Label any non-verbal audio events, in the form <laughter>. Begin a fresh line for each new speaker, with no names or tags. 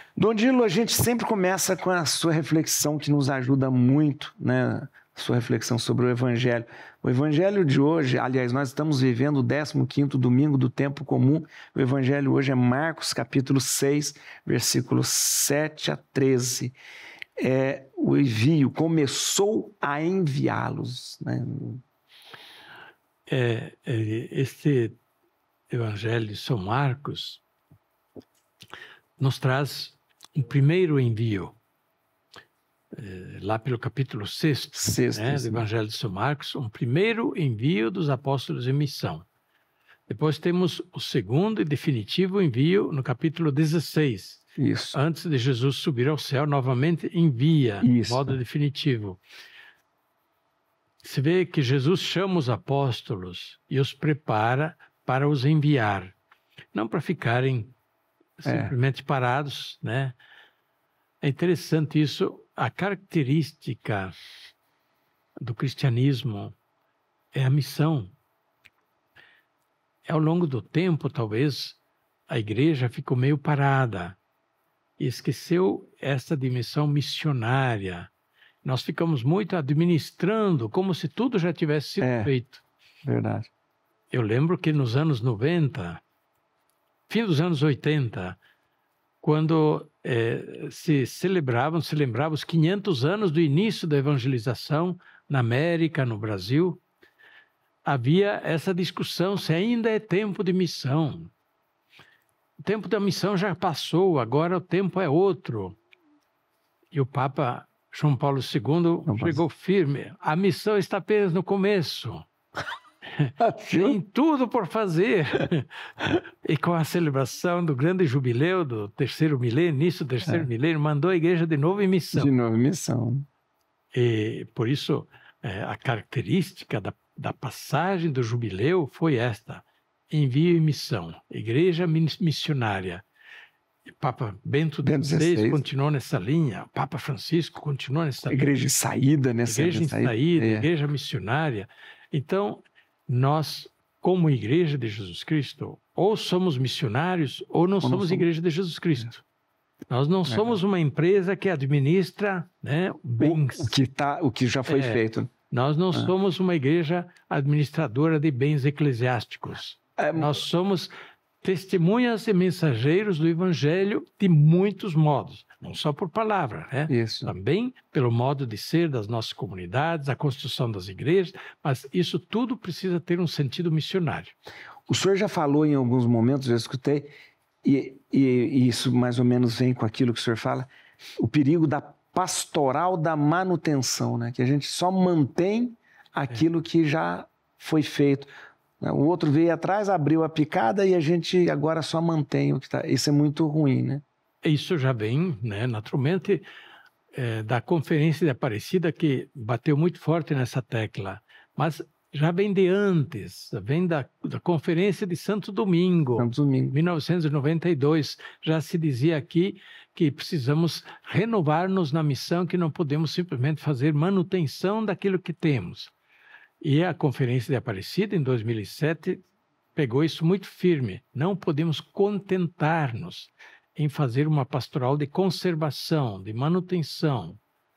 Dom Dilo, a gente sempre começa com a sua reflexão que nos ajuda muito, né? Sua reflexão sobre o Evangelho. O Evangelho de hoje, aliás, nós estamos vivendo o 15 domingo do tempo comum. O Evangelho hoje é Marcos, capítulo 6, versículos 7 a 13. É, o envio começou a enviá-los. Né?
É, é, este Evangelho de São Marcos nos traz um primeiro envio, eh, lá pelo capítulo 6 né, do Evangelho de São Marcos, um primeiro envio dos apóstolos em missão. Depois temos o segundo e definitivo envio no capítulo 16.
Isso.
Antes de Jesus subir ao céu, novamente envia, de modo definitivo. Se vê que Jesus chama os apóstolos e os prepara para os enviar, não para ficarem. Simplesmente é. parados, né? É interessante isso. A característica do cristianismo é a missão. Ao longo do tempo, talvez, a igreja ficou meio parada e esqueceu essa dimensão missionária. Nós ficamos muito administrando, como se tudo já tivesse sido é, feito.
Verdade.
Eu lembro que nos anos 90, fim dos anos 80, quando é, se celebravam, se lembravam os 500 anos do início da evangelização na América, no Brasil, havia essa discussão se ainda é tempo de missão. O tempo da missão já passou, agora o tempo é outro. E o Papa João Paulo II Não chegou passa. firme. A missão está apenas no começo. <laughs> Tem tudo por fazer. e com a celebração do grande jubileu do terceiro milênio, início do terceiro é. milênio, mandou a igreja de novo em missão.
De novo em missão.
E por isso, é, a característica da, da passagem do jubileu foi esta: envio e missão, igreja missionária. Papa Bento XVI continuou nessa linha, Papa Francisco continuou nessa
igreja linha. Igreja em saída nessa
Igreja em saída, é. igreja missionária. Então, nós, como Igreja de Jesus Cristo, ou somos missionários ou não, ou somos, somos Igreja de Jesus Cristo. Nós não é. somos uma empresa que administra né, bens.
O, o que, tá, o que já foi é, feito.
Nós não é. somos uma igreja administradora de bens eclesiásticos. É, nós somos testemunhas e mensageiros do Evangelho de muitos modos, não só por palavra, né?
Isso.
Também pelo modo de ser das nossas comunidades, a construção das igrejas, mas isso tudo precisa ter um sentido missionário.
O senhor já falou em alguns momentos, eu escutei, e, e, e isso mais ou menos vem com aquilo que o senhor fala, o perigo da pastoral da manutenção, né? Que a gente só mantém aquilo é. que já foi feito. Né? O outro veio atrás, abriu a picada e a gente agora só mantém o que está. Isso é muito ruim, né?
Isso já vem, né, naturalmente, é, da Conferência de Aparecida, que bateu muito forte nessa tecla. Mas já vem de antes, vem da, da Conferência de Santo Domingo,
Santo Domingo,
1992. Já se dizia aqui que precisamos renovar-nos na missão, que não podemos simplesmente fazer manutenção daquilo que temos. E a Conferência de Aparecida, em 2007, pegou isso muito firme. Não podemos contentar-nos em fazer uma pastoral de conservação, de manutenção,